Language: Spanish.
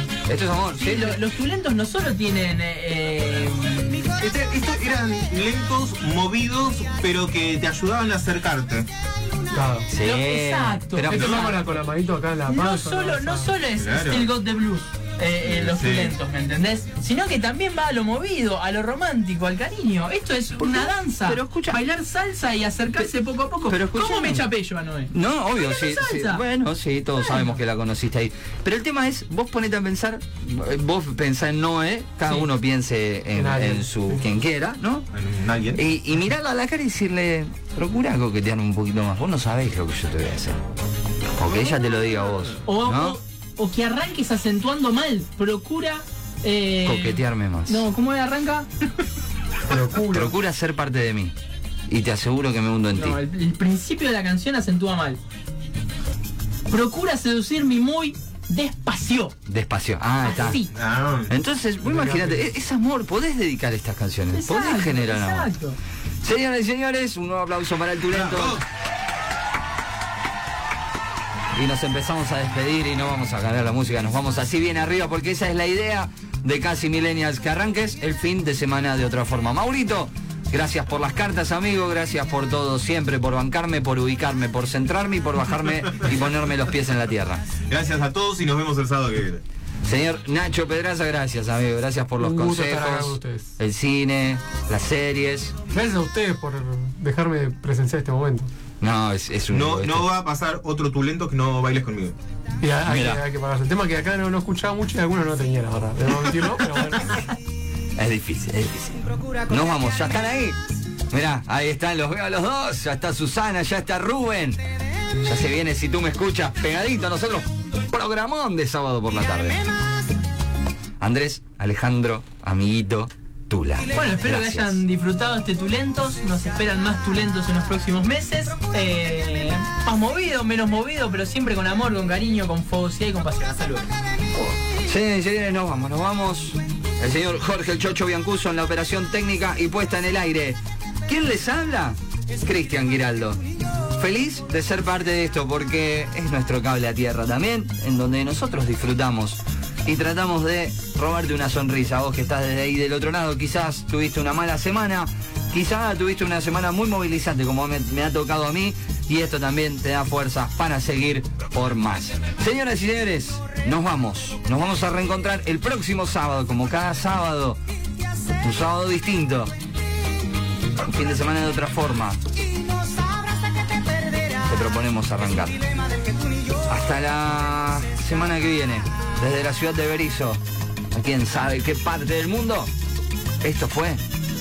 Esto es amor, Sí, ¿sí? lo- los tulentos no solo tienen eh, eh, Este- Estos eran lentos, movidos, pero que te ayudaban a acercarte. Claro. Sí. Exacto. Pero- Esto va con la, con la manito acá en la no panza, solo, no esa- solo es Claro. Still Got the Blues, eh, eh, los Sí. tulentos, ¿me entendés? Sino que también va a lo movido, a lo romántico, al cariño. Esto es una danza. pero escucha- bailar salsa y acercarse poco a poco. pero escucha- ¿Cómo me chapello a Noé? No, obvio, Bailando sí, sí. salsa. Bueno, sí, todos sabemos que la conociste ahí. Pero el tema es, vos ponete a pensar, vos pensá en Noé, cada Sí. uno piense en, En alguien. en su quien quiera, ¿no? Nadie. Y, y mirarla a la cara y decirle, procura coquetearme un poquito más, vos no sabéis lo que yo te voy a hacer. O que ella te lo diga a vos, O, ¿no? o- o que arranques acentuando mal. Procura. eh, Coquetearme más. No, ¿cómo arranca? Locura. Procura ser parte de mí. Y te aseguro que me hundo en ti. No, el, el principio de la canción acentúa mal. Procura seducirme muy despacio. Despacio. Ah, está. Así. Ah, Entonces, vos imagínate, es, es amor, podés dedicar estas canciones, podés generar amor. exacto. Señoras y señores, un nuevo aplauso para el Tulento. bravo. Y nos empezamos a despedir y no vamos a cambiar la música, nos vamos así bien arriba porque esa es la idea de Casi Millennials que arranques el fin de semana de otra forma. Maurito, gracias por las cartas, amigo, gracias por todo siempre, por bancarme, por ubicarme, por centrarme y por bajarme y ponerme los pies en la tierra. Gracias a todos y nos vemos el sábado que viene. Señor Nacho Pedraza, gracias, amigo, gracias por los Un gusto estar acá con consejos, ustedes. el cine, las series. Gracias a ustedes por dejarme presenciar este momento. No, es, es un No, este- no va a pasar otro tulento que no bailes conmigo. Y hay, hay que- Mira. hay que pagarse. El tema que acá no, no escuchaba mucho y algunos no tenían, la verdad. Debo mentirlo, pero bueno. Es difícil, es difícil. Nos vamos, ya están ahí. Mirá, ahí están, los veo a los dos. Ya está Susana, ya está Rubén. Ya se viene, si tú me escuchas, pegadito a nosotros. Programón de sábado por la tarde. Andrés, Alejandro, amiguito, Tula. Bueno, espero que Gracias. hayan disfrutado este Tulentos. Nos esperan más Tulentos en los próximos meses. Eh, más movido, menos movido, pero siempre con amor, con cariño, con fogosidad y con pasión. Saludos. Señores y señores, nos vamos, nos vamos. El señor Jorge El Chocho Biancuso en la operación técnica y puesta en el aire. ¿Quién les habla? Cristian Giraldo. Feliz de ser parte de esto porque es nuestro cable a tierra también, en donde nosotros disfrutamos y tratamos de robarte una sonrisa. Vos que estás desde ahí del otro lado, quizás tuviste una mala semana, quizás tuviste una semana muy movilizante como me, me ha tocado a mí y esto también te da fuerzas para seguir por más. Señoras y señores, nos vamos. Nos vamos a reencontrar el próximo sábado, como cada sábado. Un sábado distinto. Un fin de semana de otra forma. Te proponemos arrancar. Hasta la semana que viene, desde la ciudad de Berizo. a quién sabe qué parte del mundo. Esto fue